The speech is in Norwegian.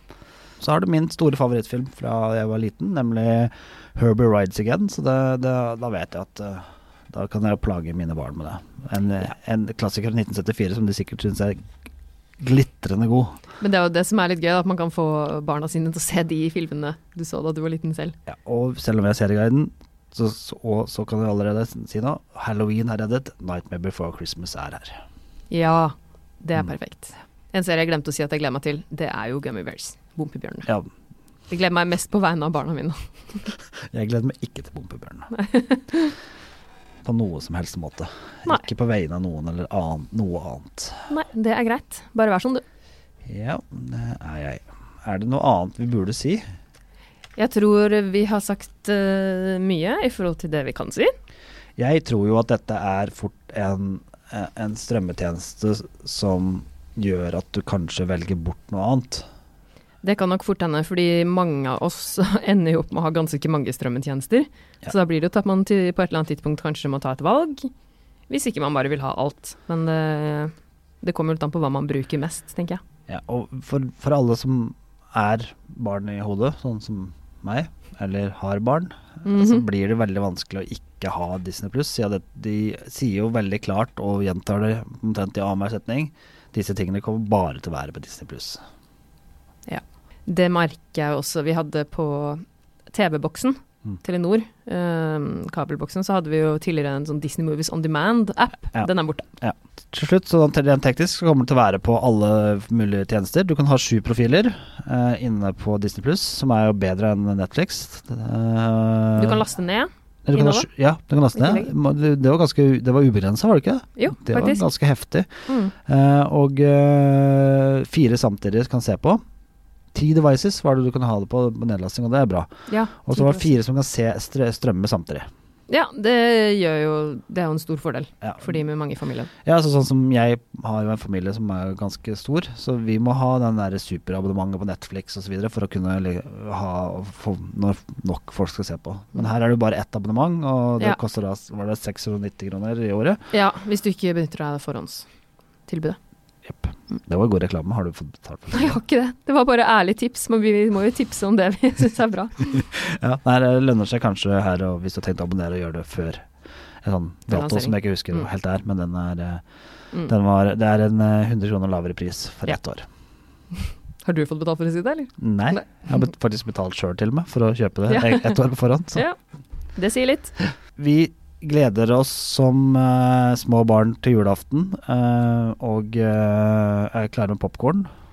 Så har du min store favorittfilm fra jeg var liten, nemlig Herbie Rides Again. Så det, det, da vet jeg at eh, da kan jeg plage mine barn med det. En, en klassiker fra 1974 som de sikkert syns er glitrende god. Men det er jo det som er litt gøy, da, at man kan få barna sine til å se de filmene du så da du var liten selv. Ja, og selv om jeg ser i guiden, så, så, og, så kan jeg allerede si nå Halloween er reddet, Nightmare Before Christmas er her. Ja, det er Mm. perfekt. En serie jeg glemte å si at jeg gleder meg til, det er jo Gummy Bears. Bompebjørnene. Ja, Jeg gleder meg mest på vegne av barna mine. jeg gleder meg ikke til Bompebjørnene. på noe som helst måte. Nei. Ikke på vegne av noen eller annen, noe annet. Nei, det er greit. Bare vær som du. Ja, det er jeg. Er det noe annet vi burde si? Jeg tror vi har sagt eh, mye i forhold til det vi kan si. Jeg tror jo at dette er fort en, en strømmetjeneste som gjør at du kanskje velger bort noe annet. Det kan nok fort hende, fordi mange av oss ender jo opp med å ha ganske mange strømmetjenester. Ja. Så da blir det jo til at man til, på et eller annet tidspunkt kanskje må ta et valg, hvis ikke man bare vil ha alt. Men det, det kommer jo litt an på hva man bruker mest, tenker jeg. Ja, og for, for alle som er barn i hodet, sånn som meg, eller har barn, så Mhm. blir det veldig vanskelig å ikke ha Disney pluss. siden det- De sier jo veldig klart, og gjentar det omtrent i annenhver setning, disse tingene kommer bare til å være på Disney pluss. Mhm. Det merker jeg jo også. Vi hadde på TV-boksen, Mm. Telenor, øhm, kabelboksen, så hadde vi jo tidligere en sånn Disney Movies On Demand-app. Ja. Den er borte. Til slutt, sånn te- rent teknisk, så kommer det til å være på alle mulige tjenester. Du kan ha sju profiler eh, inne på Disney pluss, som er jo bedre enn Netflix. Eh, Du kan laste ned. Du kan ha Innholdet? sju- ja, du kan laste I ned. Må- Det, det var, ganske- det var ubegrensa, var det ikke? Jo, Det var faktisk. ganske heftig. Mm. Eh, og eh, fire samtidig kan se på. Ti devices var det du kunne ha det på på nedlasting, og det er bra. Ja, Og så var det 10%. fire som kan se str- strømme samtidig. Ja, det gjør jo Det er jo en stor fordel Ja. for de med mange i familien. Ja, så sånn som jeg har jo en familie som er ganske stor, så vi må ha den der superabonnementet på Netflix osv. for å kunne li- ha og få når nok folk skal se på. Men her er det jo bare ett abonnement, og det Ja. koster da var det 690 kroner i året. Ja, hvis du ikke benytter deg av forhåndstilbudet. Jepp. Det var god reklame, har du fått betalt for Nei, jeg har ikke det. Det var bare ærlig tips. Men vi må jo tipse om det vi syns er bra. Ja, nei, det lønner seg kanskje her og hvis du har tenkt å abonnere og gjøre det før en sånn dato Lansering. som jeg ikke husker Mm. helt er, men den er, eh, Mm. den var, det er en eh, 100 kroner lavere pris for Ja. ett år. Har du fått betalt for å si det, eller? Nei, Nei. jeg har bet- faktisk betalt sjøl til og med for å kjøpe det Ja. e- ett år på forhånd. Så. Ja. Det sier litt. Vi gleder oss som eh, små barn til julaften eh, og eh, er klare med popkorn.